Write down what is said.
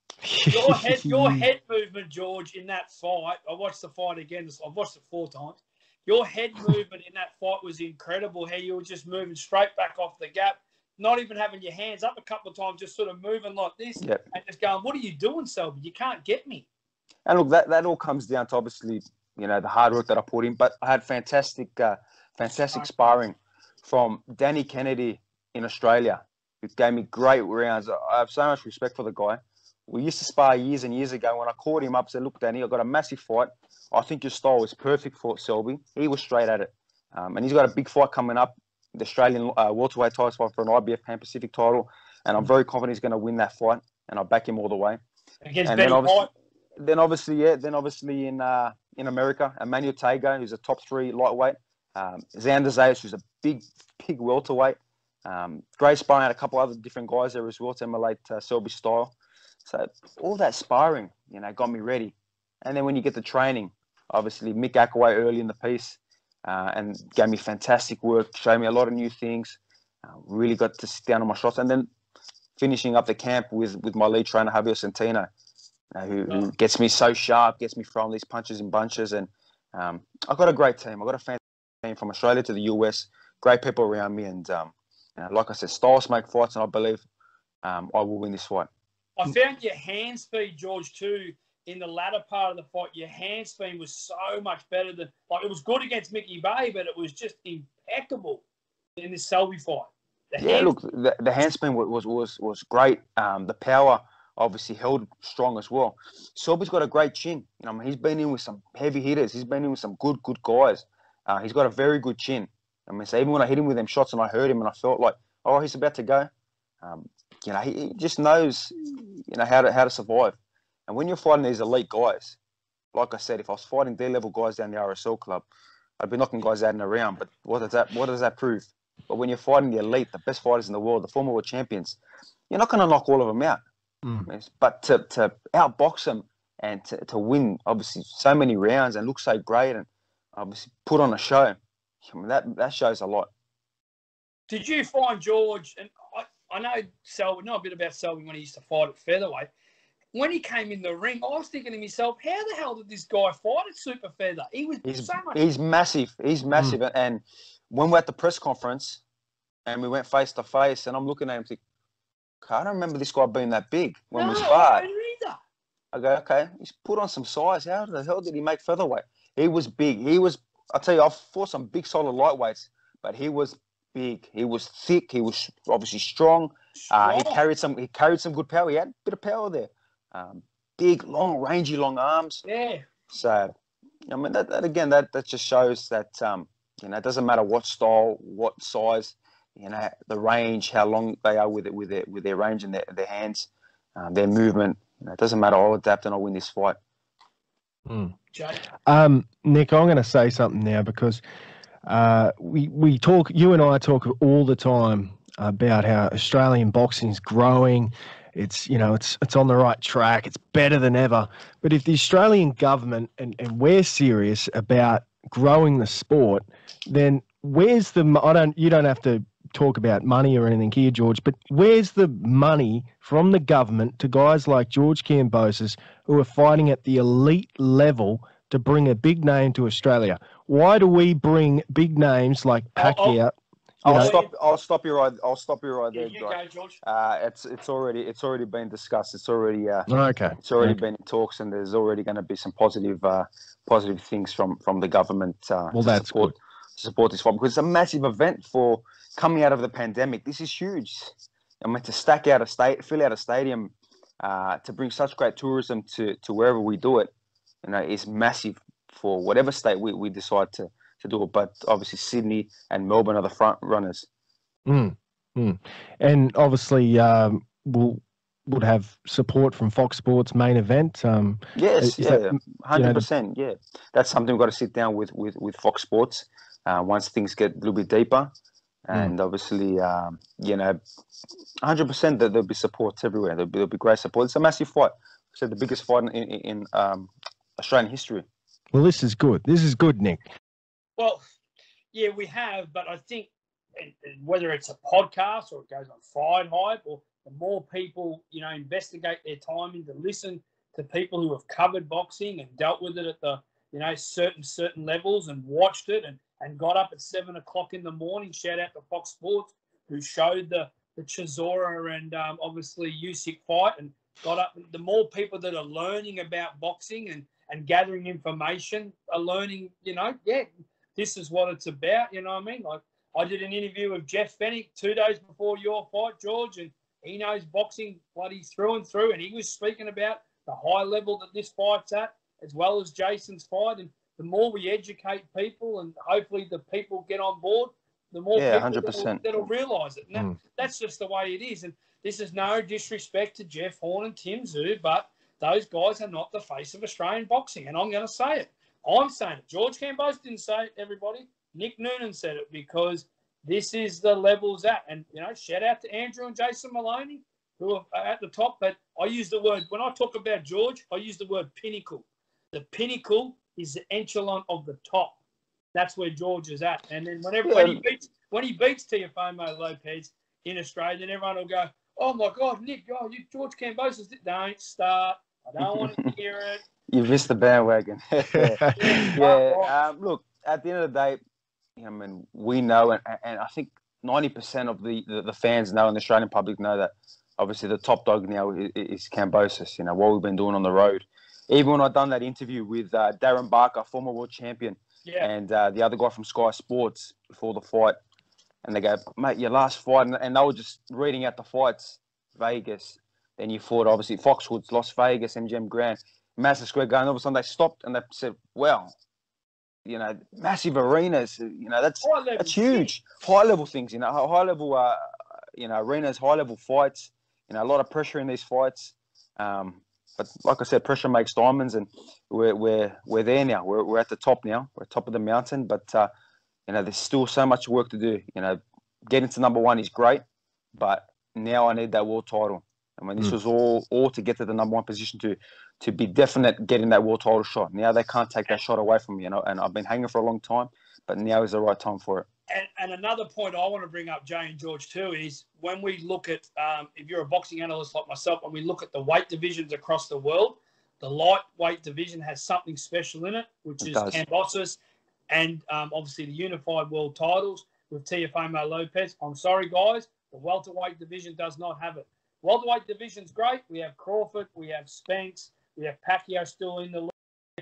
Your head, your head movement, George, in that fight. I watched the fight again. I've watched it four times. Your head movement in that fight was incredible. How you were just moving straight back off the gap, not even having your hands up a couple of times, just sort of moving like this and just going, "What are you doing, Selby? You can't get me." And look, that, that all comes down to obviously, you know, the hard work that I put in. But I had fantastic, uh, fantastic sparring from Danny Kennedy in Australia, who gave me great rounds. I have so much respect for the guy. We used to spar years and years ago. When I called him up, and said, "Look, Danny, I've got a massive fight. I think your style is perfect for Selby." He was straight at it, um, and he's got a big fight coming up, the Australian uh, welterweight title fight for an IBF Pan Pacific title, and I'm very confident he's going to win that fight, and I back him all the way Against And Benny then obviously- White. then obviously, yeah, then obviously in uh, in America, Emmanuel Tagoe, who's a top three lightweight, um, Xander Zayas, who's a big, big welterweight. Um, great sparring had a couple other different guys there as well to emulate uh, Selby style. So all that sparring, you know, got me ready. And then when you get the training, obviously Mick Ackaway early in the piece, uh, and gave me fantastic work, showed me a lot of new things. Uh, really got to sit down on my shots, and then finishing up the camp with with my lead trainer Javier Centeno uh, who, who gets me so sharp, gets me throwing these punches in bunches. And um, I've got a great team. I've got a fantastic team from Australia to the US, great people around me. And um, you know, like I said, styles make fights, and I believe um, I will win this fight. I found your hand speed, George, too, in the latter part of the fight. Your hand speed was so much better than like it was good against Mickey Bey, but it was just impeccable in this Selby fight. The Yeah, look, the, the handspin wa- was was was great. Um, the power obviously held strong as well. Selby's got a great chin. You know, I mean, he's been in with some heavy hitters. He's been in with some good good guys. Uh, he's got a very good chin. I mean, so even when I hit him with them shots and I heard him and I felt like, oh, he's about to go. Um, you know, he, he just knows, you know, how to how to survive. And when you're fighting these elite guys, like I said, if I was fighting their level guys down the RSL club, I'd be knocking guys out and around. But what does that what does that prove? But when you're fighting the elite, the best fighters in the world, the former world champions, you're not going to knock all of them out. Mm. But to, to outbox them and to, to win, obviously, so many rounds and look so great and obviously put on a show, I mean, that, that shows a lot. Did you find George? And I, I know Selwyn, know a bit about Selwyn when he used to fight at featherweight. When he came in the ring, I was thinking to myself, how the hell did this guy fight at super feather? He was He's, so much. he's massive. He's massive. And when we're at the press conference and we went face to face, and I'm looking at him, think, I don't remember this guy being that big when no, we I sparred. I go, okay, he's put on some size. How the hell did he make featherweight? He was big. He was, I tell you, I've fought some big, solid lightweights, but he was big. He was thick. He was obviously strong. Uh, he carried some. He carried some good power. He had a bit of power there. Um, big, long, rangy, long arms. Yeah. So, I mean, that, that again, that that just shows that um, you know, it doesn't matter what style, what size, you know, the range, how long they are with it, with their with their range and their, their hands, um, their movement. You know, it doesn't matter. I'll adapt and I'll win this fight. Jay. Um, Nick, I'm going to say something now because uh, we we talk. You and I talk all the time about how Australian boxing is growing. It's you know it's it's on the right track. It's better than ever. But if the Australian government and, and we're serious about growing the sport, then where's the? I don't. You don't have to talk about money or anything here, George. But where's the money from the government to guys like George Kambosos who are fighting at the elite level to bring a big name to Australia? Why do we bring big names like Oh, oh. Pacquiao? I'll know- stop. I'll stop you right. I'll stop you right Yeah, there, you go, George. Uh, it's it's already it's already been discussed. It's already uh, Okay. it's already Okay. been in talks, and there's already going to be some positive uh, positive things from from the government. Uh, Well, to that's support, to support this fight because it's a massive event for coming out of the pandemic. This is huge. I mean, to stack out a state, fill out a stadium, uh, to bring such great tourism to to wherever we do it, you know, is massive for whatever state we, we decide to to do it. But obviously, Sydney and Melbourne are the front runners. Mm, mm. And obviously, um, we'll would have support from Fox Sports main event. Um, Yes, yeah, hundred percent. Yeah, that's something we've got to sit down with with with Fox Sports uh, once things get a little bit deeper, and obviously, um, you know, hundred percent that there'll be support everywhere. There'll be, there'll be great support. It's a massive fight. I said the biggest fight in in, in um, Australian history. well, this is good. This is good, Nick. Well, yeah, we have, but I think whether it's a podcast or it goes on FightHype, or the more people you know investigate their time into listen to people who have covered boxing and dealt with it at the you know certain certain levels and watched it and and got up at seven o'clock in the morning. Shout out to Fox Sports who showed the the Chisora and um, obviously Usyk fight and got up. The more people that are learning about boxing and and gathering information are learning. You know, yeah, this is what it's about. You know what I mean? Like I did an interview with Jeff Fenech two days before your fight, George, and he knows boxing bloody through and through, and he was speaking about the high level that this fight's at, as well as Jason's fight. And the more we educate people, and hopefully the people get on board, the more Yeah, people 100%. that'll, that'll realise it. And that, Mm. that's just the way it is. And this is no disrespect to Jeff Horn and Tim Tszyu, but those guys are not the face of Australian boxing. And I'm going to say it. I'm saying it. George Kambosos didn't say it, everybody. Nick Noonan said it because this is the levels at. And, you know, shout out to Andrew and Jason Moloney who are at the top. But I use the word, when I talk about George, I use the word pinnacle. The pinnacle is the echelon of the top. That's where George is at. And then whenever when he beats when he beats Teofimo Lopez in Australia, then everyone will go, "Oh my God, Nick, oh, you George Kambosos, don't start. I don't want to hear it." You've missed the bandwagon. Yeah. yeah. Um, look, at the end of the day, I mean, we know, and, and I think ninety percent of the, the, the fans know, and the Australian public know that obviously the top dog now is, is Kambosos. You know what we've been doing on the road. Even when I done that interview with uh, Darren Barker, former world champion, Yeah, and uh, the other guy from Sky Sports before the fight, and they go, mate, your last fight, and, and they were just reading out the fights, Vegas. Then you fought obviously Foxwoods, Las Vegas, MGM Grand, Madison Square Garden. All of a sudden they stopped and they said, well, you know, massive arenas, you know, that's that's shit. huge. High level things, you know, high high level, uh, you know, arenas, high level fights. You know, a lot of pressure in these fights. Um, but like I said, pressure makes diamonds, and we're we're we're there now. We're we're at the top now. We're top of the mountain, but uh, you know, there's still so much work to do. You know, getting to number one is great, but now I need that world title. I mean, this Mm. was all all to get to the number one position to to be definite getting that world title shot. Now they can't take that shot away from me, you know. And I've been hanging for a long time, but now is the right time for it. And, and another point I want to bring up, Jay and George, too, is when we look at, um, if you're a boxing analyst like myself, when we look at the weight divisions across the world, the lightweight division has something special in it, which It is does. Kambosos and um, obviously the unified world titles with Teofimo Lopez. I'm sorry, guys, the welterweight division does not have it. Welterweight division's great. We have Crawford, we have Spence, we have Pacquiao still in the league.